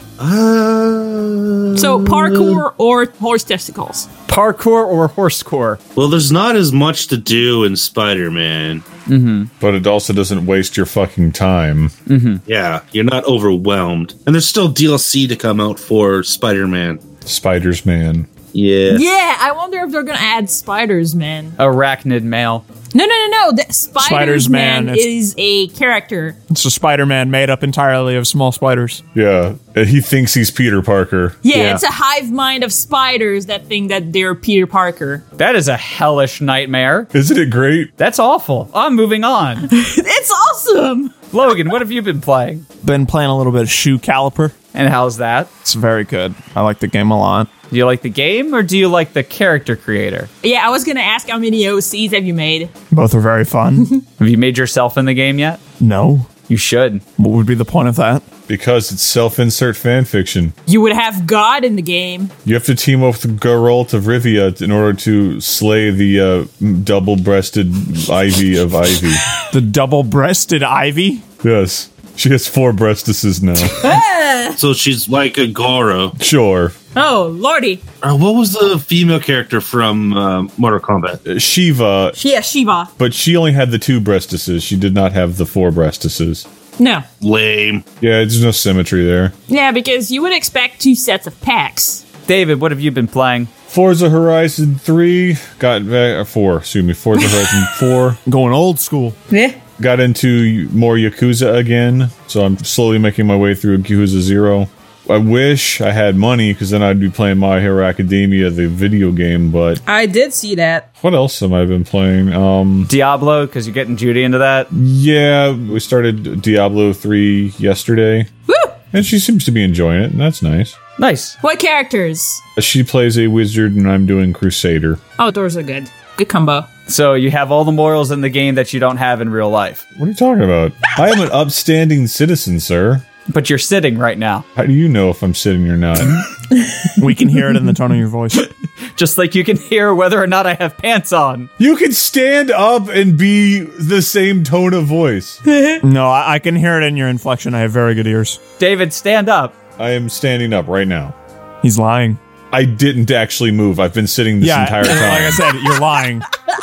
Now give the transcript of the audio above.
Uh, So parkour or horse testicles. Parkour or horsecore? well, there's not as much to do in Spider Man. But it also doesn't waste your fucking time. Yeah, you're not overwhelmed. And there's still DLC to come out for Spider Man. Spider's Man. Yeah. Yeah, I wonder if they're gonna add spiders, man. Arachnid male. No, no, no, no. The spiders, Spiders, man, man, is a character. It's a Spider Man made up entirely of small spiders. Yeah. and He thinks he's Peter Parker. Yeah, Yeah. it's a hive mind of spiders that think that they're Peter Parker. That is a hellish nightmare. Isn't it great? That's awful. I'm moving on. It's awesome. Logan, what have you been playing? Been playing a little bit of shoe caliper. And how's that? It's very good. I like the game a lot. Do you like the game or do you like the character creator? Yeah, I was gonna ask how many OCs have you made? Both are very fun. Have you made yourself in the game yet? no. You should. What would be the point of that? Because it's self-insert fan fiction. You would have God in the game. You have to team up with Geralt of Rivia in order to slay the uh, double-breasted ivy of ivy. The double breasted ivy? Yes, she has four breastises now. So she's like a Goro. Sure, Oh, lordy. Uh, what was the female character from uh, Mortal Kombat? Uh, Shiva, Yeah, Shiva. but she only had the two breastises. She did not have the four breastises. No. Lame. Yeah, there's no symmetry there. Yeah, because you would expect two sets of packs. David, what have you been playing? Forza Horizon Three got back uh, four. Excuse me, Forza Horizon Four Going old school. Yeah. got into more Yakuza again, so I'm slowly making my way through Yakuza Zero. I wish I had money because then I'd be playing My Hero Academia, the video game. But I did see that. what else have I been playing? Um, Diablo, because you're getting Judy into that. yeah, we started Diablo three yesterday, Woo! and she seems to be enjoying it, and that's nice. Nice. What characters? She plays a wizard, and I'm doing crusader. Oh, those are good. Good combo. So you have all the morals in the game that you don't have in real life. What are you talking about? I am an upstanding citizen, sir. But you're sitting right now. How do you know if I'm sitting or not? We can hear it in the tone of your voice. Just like you can hear whether or not I have pants on. you can stand up and be the same tone of voice. No, I, I can hear it in your inflection. I have very good ears. David, stand up. I am standing up right now. He's lying. I didn't actually move. I've been sitting this entire time. Like I said, you're lying.